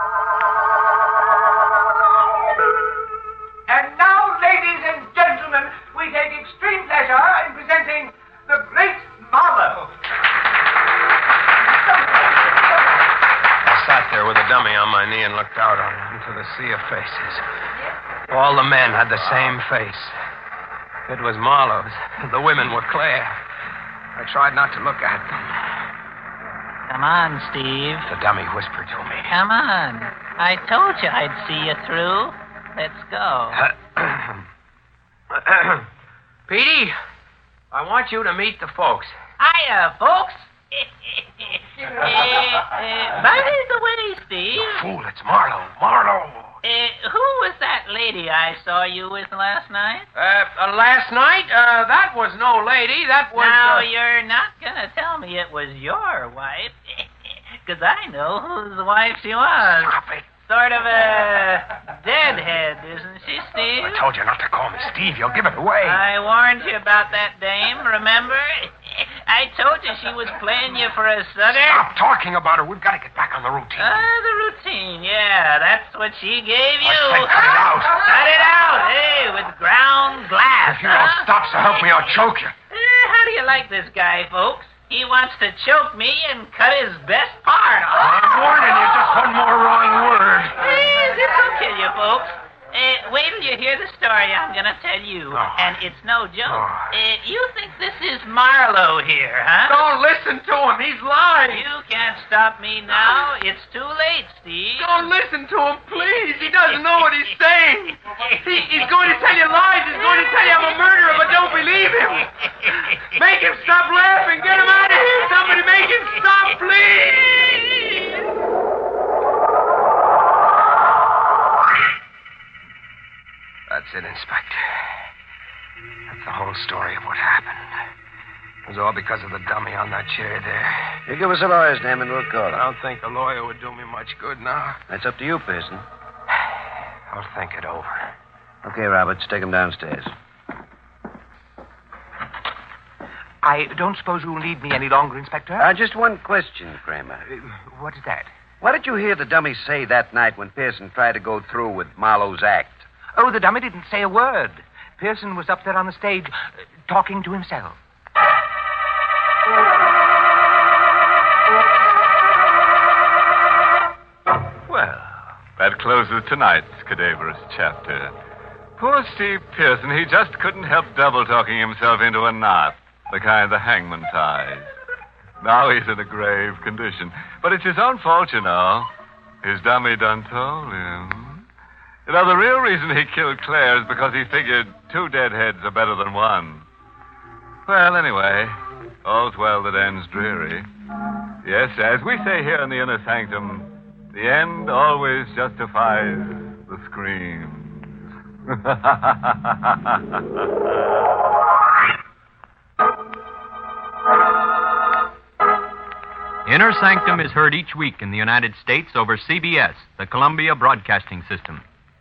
And now, ladies and gentlemen, we take extreme pleasure in presenting the great Marlowe. I sat there with a dummy on my knee and looked out on into the sea of faces. All the men had the same face. It was Marlowe's. The women were Claire. I tried not to look at them. Come on, Steve. The dummy whispered to me. Come on. I told you I'd see you through. Let's go. Petey, I want you to meet the folks. Hiya, folks. Eh, eh, By the way, Steve, Fool, it's Marlowe. Marlowe. eh, who was that lady I saw you with last night? Uh, uh, last night, uh, that was no lady. That was. now, uh, you're not going to tell me it was your wife, because I know whose wife she was. Stop it. Sort of a deadhead, isn't she, Steve? I told you not to call me Steve. You'll give it away. I warned you about that dame, remember? I told you she was playing you for a sucker. Stop talking about her. We've got to get back on the routine. Ah, the routine, yeah, that's what she gave you. said cut it out. Cut it out, hey, with ground glass. if you don't huh? stop, so help me, I'll choke you. Eh, how do you like this guy, folks? He wants to choke me and cut his best part off. I'm warning you. Just one more wrong word. Please, it'll kill you, folks. Uh, wait till you hear the story I'm going to tell you. Oh. And it's no joke. Oh. Uh, you think this is Marlowe here, huh? Don't listen to him. He's lying. You can't stop me now. It's too late, Steve. Don't listen to him, please. He doesn't know what he's saying. He, he's going to tell you lies. He's going to tell you I'm a murderer, but don't believe him. Make him stop laughing. Get him out of here. Somebody make him stop, please. That's it, Inspector. That's the whole story of what happened. It was all because of the dummy on that chair there. You give us a lawyer's name and we'll call I him. don't think a lawyer would do me much good now. That's up to you, Pearson. I'll think it over. Okay, Roberts, take him downstairs. I don't suppose you'll need me any longer, Inspector. Uh, just one question, Kramer. what is that? What did you hear the dummy say that night when Pearson tried to go through with Marlowe's act? Oh, the dummy didn't say a word. Pearson was up there on the stage uh, talking to himself. Well, that closes tonight's cadaverous chapter. Poor Steve Pearson, he just couldn't help double talking himself into a knot, the kind the hangman ties. Now he's in a grave condition. But it's his own fault, you know. His dummy done told him. You know, the real reason he killed Claire is because he figured two deadheads are better than one. Well, anyway, all's well that ends dreary. Yes, as we say here in the inner sanctum, the end always justifies the screams. Inner Sanctum is heard each week in the United States over CBS, the Columbia Broadcasting System,